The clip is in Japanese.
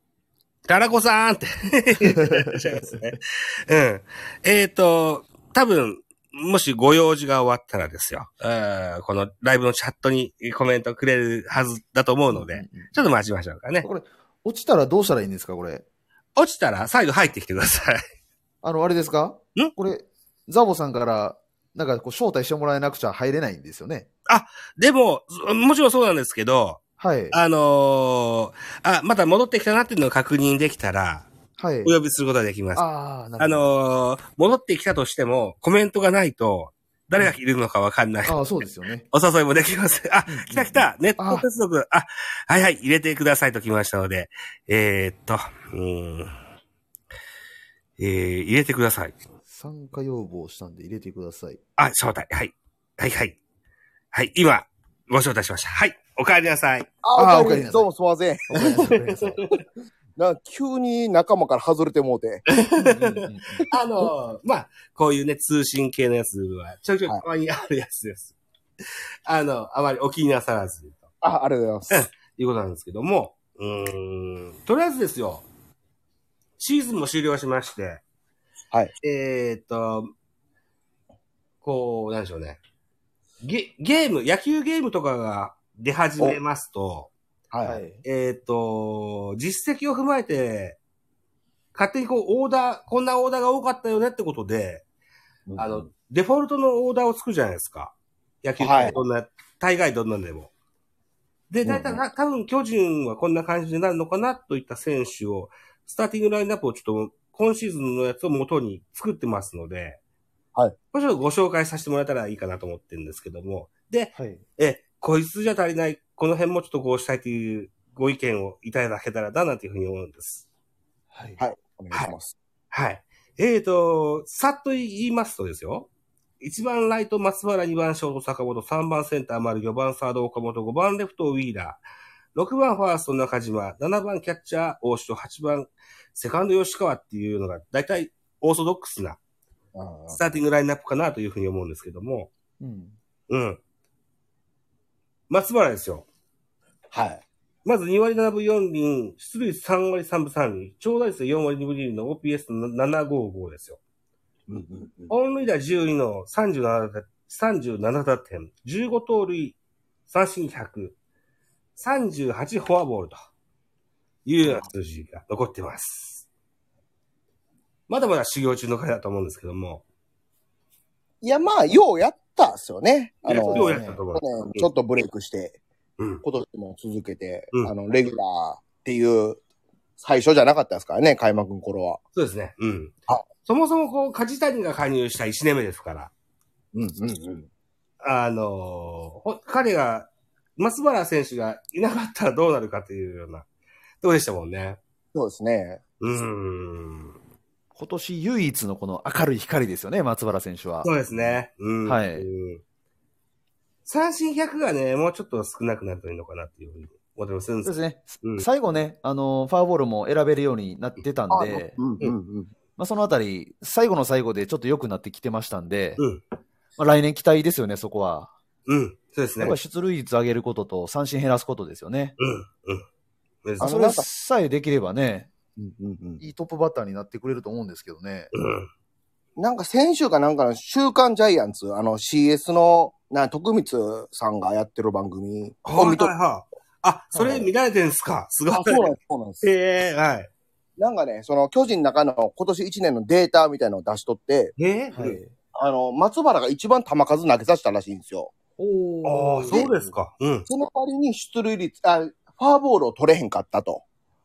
タラコさ んって言っちゃいますね。うん。えっ、と、多分、もしご用事が終わったらですよ。うんこのライブのチャットにコメントくれるはずだと思うど。ので、ちょっと待ちましょうかね。これ、落ちたらどうしたらいいんですか、これ。落ちたら再度入ってきてください。 あの、あれですかんこれ、ザボさんから、なんかこう、招待してもらえなくちゃ入れないんですよね。でも、そもちろんそうなんですけど、はい。あのーあ、また戻ってきたなっていうのを確認できたら、はいお。呼びすることができます。あ、ああ、なるほど。のー戻ってきたとしても、コメントがないと、誰がいるのかわかんない。ああ、そうですよね。お誘いもできません。あ、来た来たネット接続あはいはい、入れてくださいと来ましたので、えー、っと、うーん。えー、入れてください。参加要望したんで入れてくだ さい。あ、招待。はい。はいはい。はい、今、ご招待しました。はい、お帰りなさい。ああーおかえおかえりりなさいどうもすいません。わかりましたわかりましたなんか急に仲間から外れてもうて。 あの、まあ、こういうね、通信系のやつは、ちょいちょいたまにあるやつです。あの、あまりお気になさらず、とあ、ありがとうございます。いうことなんですけども、うーん、とりあえずですよ、シーズンも終了しまして、はい。えーっと、こう、なんでしょうね。ゲ、ゲーム、野球ゲームとかが出始めますと、はい。ははい、い。えーっ、と、実績を踏まえて、勝手にこう、オーダー、こんなオーダーが多かったよねってことで、あの、デフォルトのオーダーを作るじゃないですか。野球はいどんな、大概どんなんでも。で、大体うんな、多分巨人はこんな感じになるのかなといった選手を、スターティングラインナップをちょっと、今シーズンのやつを元に作ってますので、はい。これちょっとご紹介させてもらえたらいいかなと思ってるんですけども。で、はい。え、こいつじゃ足りない、この辺もちょっとこうしたいというご意見をいただけたらな、なんていうふうに思うんです。はい。お願いします。はい。えーと、さっと言いますとですよ。1番ライト松原、2番ショート坂本、3番センター丸、4番サード岡本、5番レフトウィーラー、6番ファースト中島、7番キャッチャー大城、8番セカンド吉川っていうのが、だいたいオーソドックスなうんスターティングラインナップかなというふうに思うんですけども、うん。うん。松原ですよ。はい。まず2割7分4厘、出塁率3割3分3厘、長打率4割2分2厘の OPS の755ですよ。うんうんうん本塁打12の37打 ,37 打点、15盗塁、三振100、38フォアボールというような数字が残ってます。まだまだ修行中の回だと思うんですけども、いや、まあ、ようやったっすよね。あの、いやようやったと思う去年ちょっとブレイクして、うん今年も続けて、うんあの、レギュラーっていう、最初じゃなかったですからね、開幕の頃は。そうですね。うんあ。そもそもこう、梶谷が加入した1年目ですから、うんうんうん。あのーほ彼が、松原選手がいなかったらどうなるかというような、どうでしたもんね。そうですね。うーん。今年唯一のこの明るい光ですよね、松原選手は。そうですね。うん。はいうん三振100がね、もうちょっと少なくなるといいのかなっていうふうに思ってまするんそでうですすね。うん最後ね、あの、ファーボールも選べるようになってたんで、うんうんうん。まあ、そのあたり、最後の最後でちょっと良くなってきてましたんで、うんまあ、来年期待ですよね、そこは。うん。そうですやね。うんっぱり。出塁率上げることと三振減らすことですよね。うん。そうですあねそなれんかさえできればね、うんうんいいトップバッターになってくれると思うんですけどね。うん。うん、なんか先週かなんかの週刊ジャイアンツ、あの CS の、な、徳光さんがやってる番組をはい見と、はいはい。あ、それ見られてんすかすごいあ、。そうなんです、そうなんです。ええ、はい。なんかね、その巨人の中の今年1年のデータみたいなのを出しとって、ええはい。あの、松原が一番球数投げさせたらしいんですよ。あおあ、そうですか。うん。その代わりに出塁率、あ、ファーボールを取れへんかったと